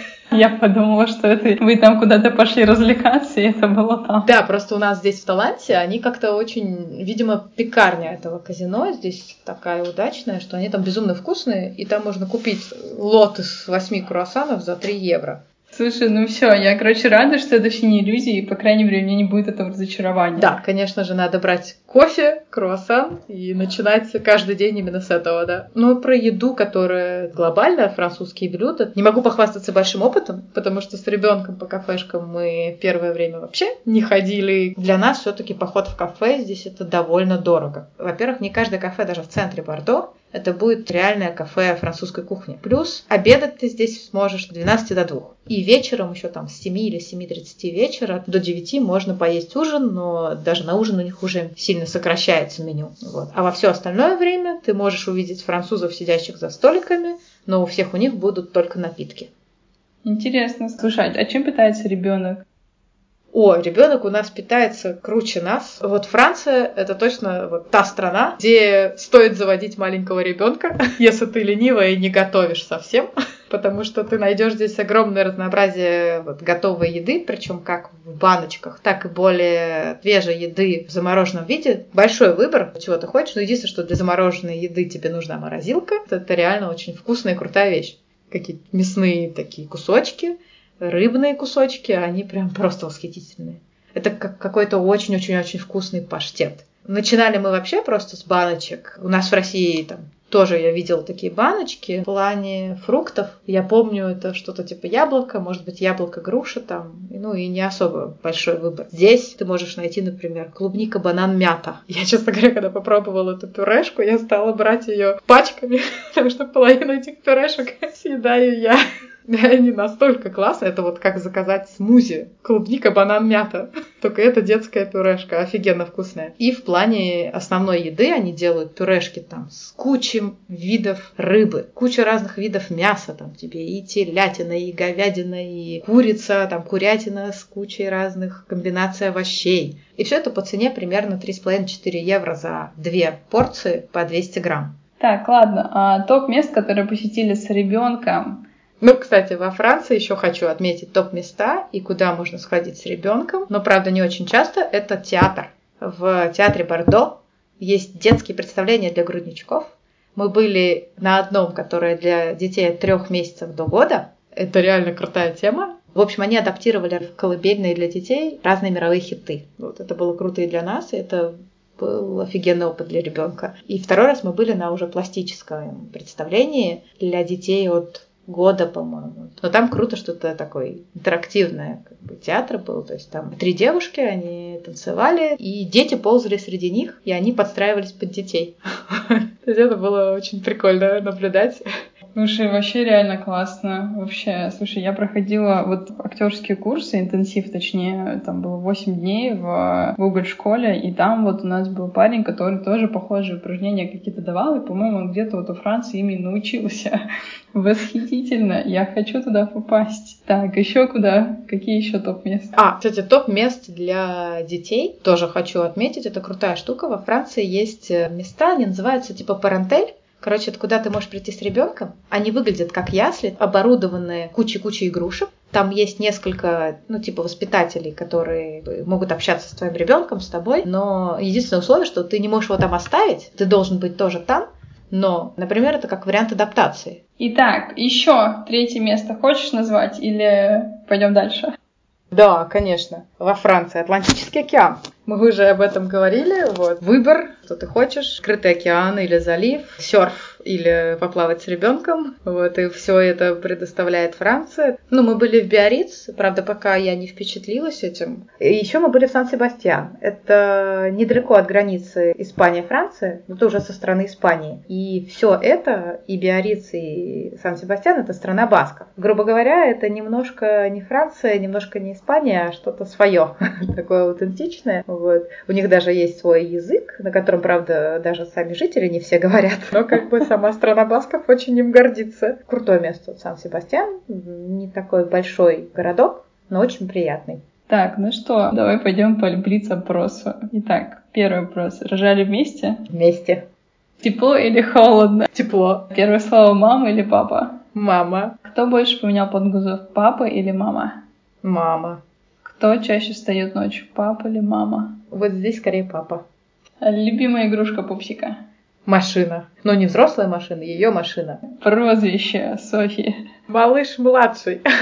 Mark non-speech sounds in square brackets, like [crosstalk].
Я подумала, что это вы там куда-то пошли развлекаться, и это было там. Да, просто у нас здесь в Таланте они как-то очень, видимо, пекарня этого казино здесь такая удачная, что они там безумно вкусные, и там можно купить лот из восьми круассанов за 3 евро. Слушай, ну все, я, короче, рада, что это все не иллюзии, и, по крайней мере, у меня не будет этого разочарования. Да, конечно же, надо брать кофе, круассан и начинать каждый день именно с этого, да. Но про еду, которая глобальная, французские блюда, не могу похвастаться большим опытом, потому что с ребенком по кафешкам мы первое время вообще не ходили. Для нас все-таки поход в кафе здесь это довольно дорого. Во-первых, не каждое кафе даже в центре Бордо это будет реальное кафе французской кухни. Плюс обедать ты здесь сможешь с 12 до 2. И вечером еще там с 7 или 7.30 вечера до 9 можно поесть ужин, но даже на ужин у них уже сильно сокращается меню. Вот. А во все остальное время ты можешь увидеть французов, сидящих за столиками, но у всех у них будут только напитки. Интересно. Слушай, а чем питается ребенок? О, ребенок у нас питается круче нас. Вот Франция это точно вот та страна, где стоит заводить маленького ребенка, [laughs] если ты ленивая и не готовишь совсем. [laughs] Потому что ты найдешь здесь огромное разнообразие вот, готовой еды, причем как в баночках, так и более свежей еды в замороженном виде. Большой выбор, чего ты хочешь. Но единственное, что для замороженной еды тебе нужна морозилка. Это реально очень вкусная и крутая вещь. Какие-то мясные такие кусочки, рыбные кусочки, они прям просто восхитительные. Это как какой-то очень-очень-очень вкусный паштет. Начинали мы вообще просто с баночек. У нас в России там тоже я видела такие баночки в плане фруктов. Я помню, это что-то типа яблоко, может быть, яблоко, груша там, ну и не особо большой выбор. Здесь ты можешь найти, например, клубника, банан, мята. [laughs] Я, честно говоря, когда попробовала эту пюрешку, я стала брать ее пачками, [laughs] потому что половину этих пюрешек съедаю я. [laughs] Они настолько классные. Это вот как заказать смузи. Клубника, банан, мята. [laughs] Только это детская пюрешка. Офигенно вкусная. И в плане основной еды они делают пюрешки там с кучей видов рыбы. Куча разных видов мяса. Там тебе и телятина, и говядина, и курица, там курятина с кучей разных комбинаций овощей. И все это по цене примерно 3,5-4 евро за две порции по 200 грамм. Так, ладно. А топ мест, которые посетили с ребенком, ну, кстати, во Франции еще хочу отметить топ-места и куда можно сходить с ребенком, но, правда, не очень часто, это театр. В театре Бордо есть детские представления для грудничков. Мы были на одном, которое для детей от трех месяцев до года. Это реально крутая тема. В общем, они адаптировали в колыбельные для детей разные мировые хиты. Вот это было круто и для нас, и это был офигенный опыт для ребенка. И второй раз мы были на уже пластическом представлении для детей от года, по-моему. Но там круто, что это такой интерактивное как бы, театр был. То есть там три девушки, они танцевали, и дети ползали среди них, и они подстраивались под детей. [laughs] То есть это было очень прикольно наблюдать. Слушай, вообще реально классно. Вообще, слушай, я проходила вот актерские курсы, интенсив, точнее, там было 8 дней в Google школе, и там вот у нас был парень, который тоже похожие упражнения какие-то давал, и, по-моему, он где-то вот у Франции ими научился. [laughs] Восхитительно. Я хочу туда попасть. Так, еще куда? Какие еще топ-места? А, кстати, топ-мест для детей тоже хочу отметить. Это крутая штука. Во Франции есть места, они называются типа парентель. Короче, это куда ты можешь прийти с ребенком. Они выглядят как ясли, оборудованные кучей-кучей игрушек. Там есть несколько, ну, типа воспитателей, которые могут общаться с твоим ребенком, с тобой. Но единственное условие, что ты не можешь его там оставить, ты должен быть тоже там. Но, например, это как вариант адаптации. Итак, еще третье место хочешь назвать или пойдем дальше? Да, конечно. Во Франции Атлантический океан. Мы уже об этом говорили. Вот. Выбор, что ты хочешь. Скрытый океан или залив, серф или поплавать с ребенком. Вот, и все это предоставляет Франция. Ну, мы были в Биарриц, правда, пока я не впечатлилась этим. И еще мы были в Сан-Себастьян. Это недалеко от границы Испания-Франция, но тоже со стороны Испании. И все это, и Биарриц, и Сан-Себастьян, это страна басков. Грубо говоря, это немножко не Франция, немножко не Испания, а что-то свое, [laughs] такое аутентичное. Вот. У них даже есть свой язык, на котором, правда, даже сами жители не все говорят. Но как бы сама страна Басков очень им гордится. Крутое место Сан-Себастьян. Не такой большой городок, но очень приятный. Так, ну что, давай пойдем по блиц-опросу. Итак, первый вопрос. Рожали вместе? Вместе. Тепло или холодно? Тепло. Первое слово мама или папа? Мама. Кто больше поменял подгузов, папа или мама? Мама. Кто чаще встает ночью, папа или мама? Вот здесь скорее папа. Любимая игрушка пупсика? Машина. Но не взрослая машина, ее машина. Прозвище Софьи. Малыш младший.